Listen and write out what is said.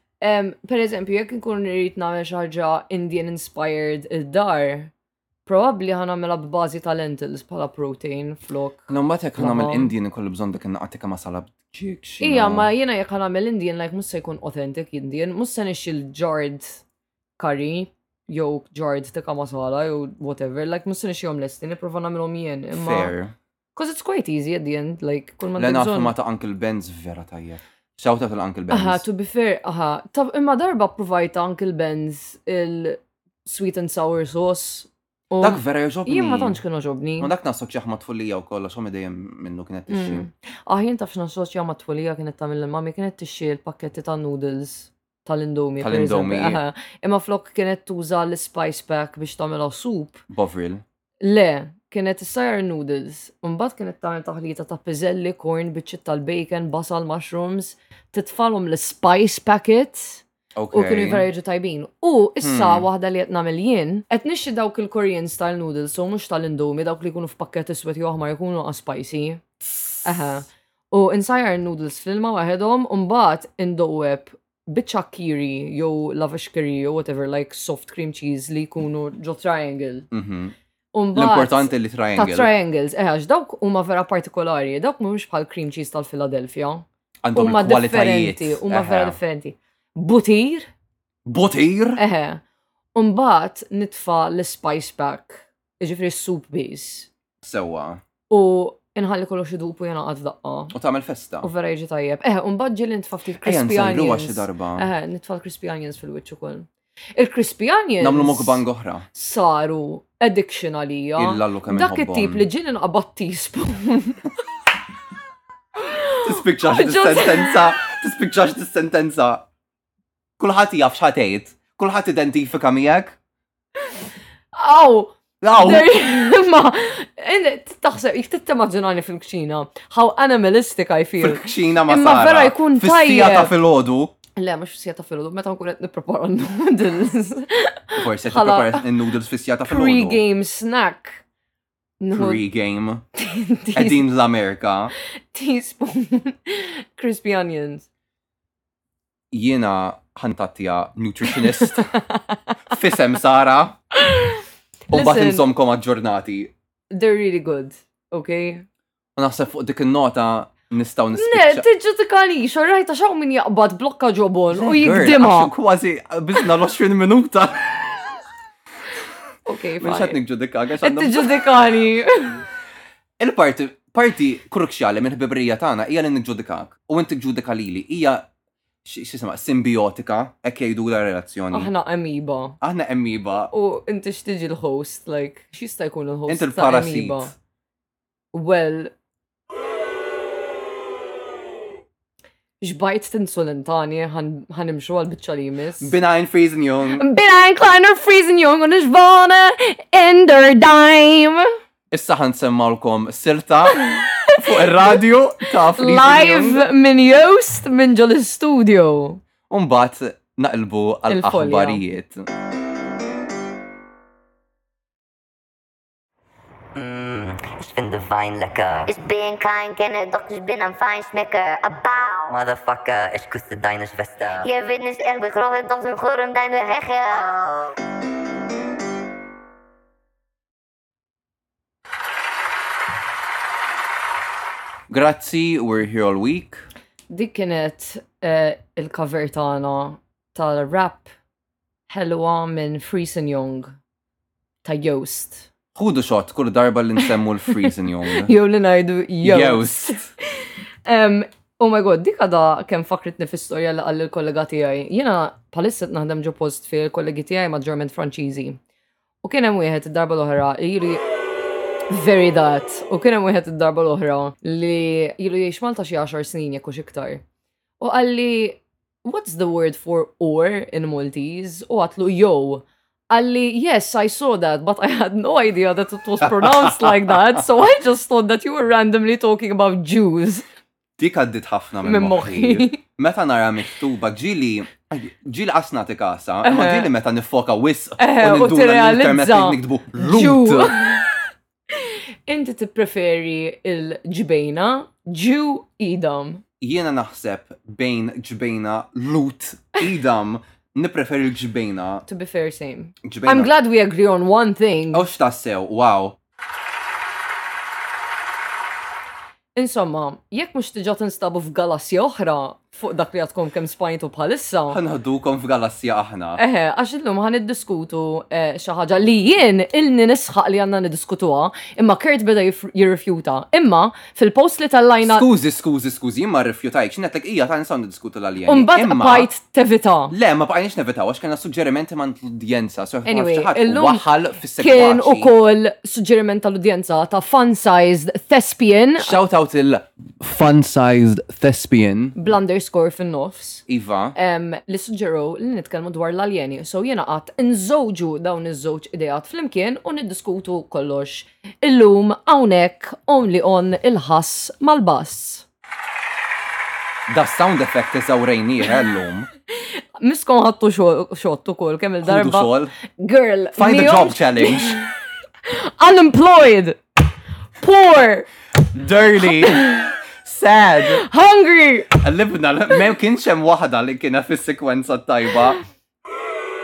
um, pereżempju jekk inkun irid nagħmel xi ħaġa Indian inspired id-dar, probabbli ħanamela b'bażi ta' lentils bħala protein flok. No, ma tek għanam Aha. l-Indien ikollu bżon dak n-għatika ma salab ġik. xi Ija, no. ma jiena jekk ħanamel Indian, like mussa jkun authentic Indian, mussa nix il-ġard curry, jew ġard tikka masala, jew whatever, like mussa nix jom lesti, niprofa namilom jien. Imma, Fair. Cause it's quite easy at the end, like, kull ma Lena tibżon- firma ta' Uncle Ben's vera tajjeb. Xawta tal-Uncle Aha, Ben's. to be fair, aha. Tab, imma darba provajta Uncle Ben's il-sweet and sour sauce. u Dak vera joġobni. Jien ma tantx kienu ġobni. Ma dak nasok xaħma tfullija u kolla, xom dejjem minnu kienet ixi. Mm. Aħjien Ah, taf xna soċja ma twilija kienet tamil l-mami kienet tixxi l-pakketti ta' noodles tal-indomi. per Tal-indomi. eżempju, aha. Imma flok kienet tuża l-spice pack biex tamilha soup. Bovril. Le, kienet sajr noodles. Mbagħad kienet tagħmel taħlita ta' piżelli, corn, biċċiet tal-bacon, basal, mushrooms, titfalhom l-spice packet. Ok. U kienu vera jiġu tajbin. U issa Hmm. waħda li qed nagħmel jien, qed nixxi dawk il-Korean style noodles, u mhux tal-indomi, dawk li jkunu f'pakket iswed jew aħmar jkunu għas spicy. Aha. U insajjar noodles fil-ma waħedhom, u mbagħad indoweb biċċa kiri jew lavash kiri jew whatever like soft cream cheese li jkunu ġo triangle. Mhm. U mbagħad- L-importanti li ta' triangle. triangles, eħax dawk huma vera partikolari, dawk mhumiex bħal cream cheese tal-Philadelphia. Għandhom Huma il-kwalitajiet. differenti, huma Eħe. vera differenti. Eh. Butir, Butir? Eħe, umbat nitfa l-spice pack, ġifri soup base, Sewa. u nħalli kollox idup u jena daqqa. U tamel festa. U vera jiġi tajjeb. Eħe, umbat ġilli nitfa ftit Ejja, crispy nsajruwa xi onions. darba. Eħe, nitfa l-crispy onions fil-witch ukoll. Il-crispy onions. Namlu mukbang oħra. Saru addiction għalija. Illa allu kemm Dak inħobbhom. it-tip li ġilli nqabad teaspoon. Ġo- Tispiċċax dis-sentenza. Tispiċċax dis-sentenza. Kulħadd jaf x'ħatejt. Kulħadd identifika miegħek. Aw! Aw, There- Ma, in- taħseb, jek tittimmaġinani fil-kċina, how animalistic I feel. fil-kxina ma' Imma Sara. vera jkun Fis-sija ta' tajjeb. fil-ħodu. Le, mux fissija ta' filodu, meta nkun qed nipprepara noodles. Forsi qed Ħala. prepara noodles fis-sija ta' fil-ħodu. Pre-game snack. Nħu Pre-game. tea- Qegħdin l-Amerika. teaspoon crispy onions. Jiena ħantatja nutritionist. Fisem Sara. U bat Listen. inżomkom aġġornati. They're really good, okay? U naħseb fuq dik in-nota nistgħu Ne, nispiċċa. tiġġu tikani, xorrajta xaw min jaqbad blokka ġobon u Girl, jikdima. għaxu Kważi bizna l-20 minuta. Okay, Minn xat fine. nikġu dikka, għax għandna- Tiġġu tikani. Il-parti, parti kruċjali minn bibrija tagħna hija li nikġudikak u inti ġudika lili hija x'isema simbiotika hekk jgħidu la relazzjoni. Aħna amiba. Aħna emmiba, U inti xtiġi l-host, like, xista jkun l-host? inti ta' l-parasit. Amoeba? Well. ġbajt tinsulentani ħanimxu għal bitċa li jmiss. Benign freezing young. Bina Kleiner Freezing Young u nixbona Ender Dime Issa ħansemmawlkom silta fuq ir-radio ta' freezing young. live minn Joost minn ġol studio U mbagħad naqlbu Il-folja. għal-aħbarijiet. Mm, it's been fucking divine liquor. Ich bin kein Kenner, doch ich bin ein Feinschmecker. Abbau! Motherfucker, ich küsse deine Schwester. Ihr wird nicht eng bekrochen, doch wir hören deine Heche. Grazzi, we're here all week. Dik kienet eh, il-cover tagħna tal-rap ħelwa minn Friesen Young ta' Yoast. Ħudu xot kull darba li nsemmu l-freezing jom. Jew li ngħidu Yoast. Yoast. Em, oh my god, dik għada kem fakritni fi storja li għall il-kollega tijaj. Jena palisset naħdem ġo post fi l-kollegi tijaj ma' German Franċiżi. U kien hemm wieħed id-darba l-oħra li jiri Very that. U kien hemm wieħed id-darba l-oħra li jilu jgħix Malta xi 10 snin jekk hux iktar. U għalli what's the word for or in Maltese? U għatlu yo. Għalli, yes, I saw that, but I had no idea that it was pronounced like that, so I just thought that you were randomly talking about Jews. Dik għaddit ħafna minn Minn moħħi. moħħi. Meta nara miktuba ġili, ġili qasna tikasa, ma Eħe. ġili meta nifoka wis Eħe, u tirrealizza. nikdbu Ġu. root. Inti tippreferi il-ġbejna, ġu idam. Jiena naħseb bejn ġbejna loot idam nipreferi l-ġbejna. To be fair, same. ġbejna. I'm glad we agree on one thing. Għaw xtassew, wow. Insomma, jekk mux tiġa tinstabu f'galassja oħra fuq dak li għatkom kem spajntu bħalissa. Ħanħdukom f'galassja aħna. Eħe, għax illum ħan id-diskutu xaħġa li jien ilni nisħaq li għanna niddiskutuha, imma Kurt beda jif- jirrifjuta. Imma fil-post li tal-lajna Skużi, skużi, skużi, jimma rifjutajk, xnet l-ek ija ta' nisan diskutu l-għaljen. umbat bajt tevita. Le, ma baqajniex nevitaw, għax kena suġġerimenti man l-udjenza, so Anyway, illum waħal Kien u fis-sekwaċi. koll suġġeriment tal-udjenza ta' fun-sized thespian Shout out il fun-sized thespian. bl-underscore fin-nofs. Iva, Em, li suġġeraw li nitkellmu dwar l-aljeni. So jena qatt nżewġu dawn iż-żewġ idejat flimkien u niddiskutu kollox. Illum hawnhekk only on il-ħass mal-bass. da sound effect eżawrejni l-lum. Miskom ħattu xo- xott ukoll kemm Darba. il-darba. Girl, Find a miegħu- job challenge. Unemployed. Poor, Dirty. Sad. hungry. Libna, ma kienx hemm waħda li kiena fis-sekwenza tajba.